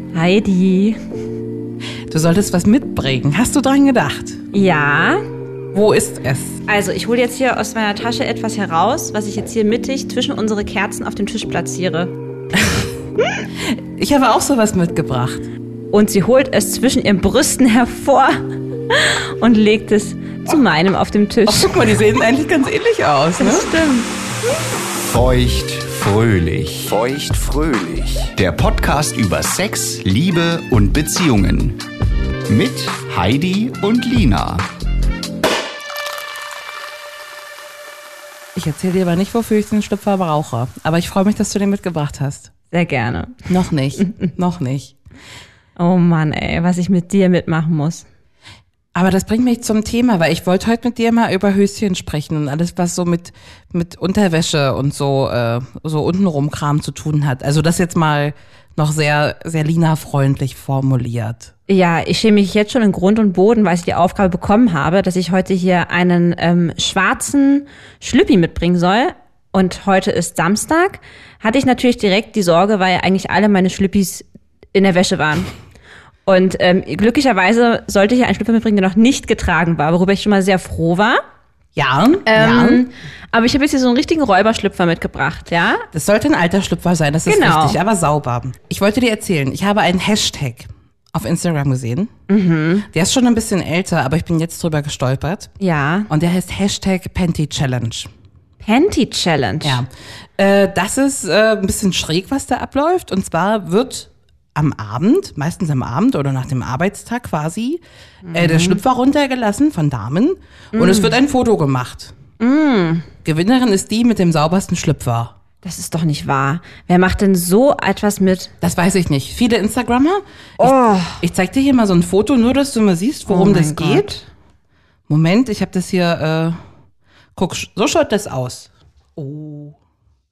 Heidi. du solltest was mitbringen. Hast du dran gedacht? Ja, Wo ist es? also ich hole jetzt hier aus meiner Tasche etwas heraus, was ich jetzt hier mittig zwischen unsere Kerzen auf den Tisch platziere. Ich habe auch sowas mitgebracht. Und sie holt es zwischen ihren Brüsten hervor und legt es zu meinem auf dem Tisch. Guck mal, die sehen eigentlich ganz ähnlich aus, ne? Stimmt. Feucht fröhlich. Feuchtfröhlich. Der Podcast über Sex, Liebe und Beziehungen. Mit Heidi und Lina. Ich erzähle dir aber nicht, wofür ich den Schlüpfer brauche. Aber ich freue mich, dass du den mitgebracht hast. Sehr gerne. Noch nicht. noch nicht. Oh Mann, ey, was ich mit dir mitmachen muss. Aber das bringt mich zum Thema, weil ich wollte heute mit dir mal über Höschen sprechen und alles, was so mit, mit Unterwäsche und so, äh, so untenrum Kram zu tun hat. Also das jetzt mal noch sehr, sehr Lina-freundlich formuliert. Ja, ich schäme mich jetzt schon in Grund und Boden, weil ich die Aufgabe bekommen habe, dass ich heute hier einen ähm, schwarzen Schlüppi mitbringen soll. Und heute ist Samstag. Hatte ich natürlich direkt die Sorge, weil eigentlich alle meine Schlüppis in der Wäsche waren. Und ähm, glücklicherweise sollte ich ja einen Schlüpper mitbringen, der noch nicht getragen war, worüber ich schon mal sehr froh war. Ja, ja. Ähm, Aber ich habe jetzt hier so einen richtigen Räuberschlüpfer mitgebracht, ja? Das sollte ein alter Schlüpfer sein, das ist Genau. richtig, aber sauber. Ich wollte dir erzählen, ich habe einen Hashtag auf Instagram gesehen. Der ist schon ein bisschen älter, aber ich bin jetzt drüber gestolpert. Ja. Und der heißt Hashtag Panty Challenge. Panty Challenge. Ja. Äh, das ist äh, ein bisschen schräg, was da abläuft. Und zwar wird am Abend, meistens am Abend oder nach dem Arbeitstag quasi, äh, der Schlüpfer runtergelassen von Damen und es wird ein Foto gemacht. Gewinnerin ist die mit dem saubersten Schlüpfer. Das ist doch nicht wahr. Wer macht denn so etwas mit? Das weiß ich nicht. Viele Instagrammer. Ich, ich zeig dir hier mal so ein Foto, nur dass du mal siehst, worum Oh mein das geht. Moment, ich habe das hier. Äh, guck, sch- so schaut das aus. Oh.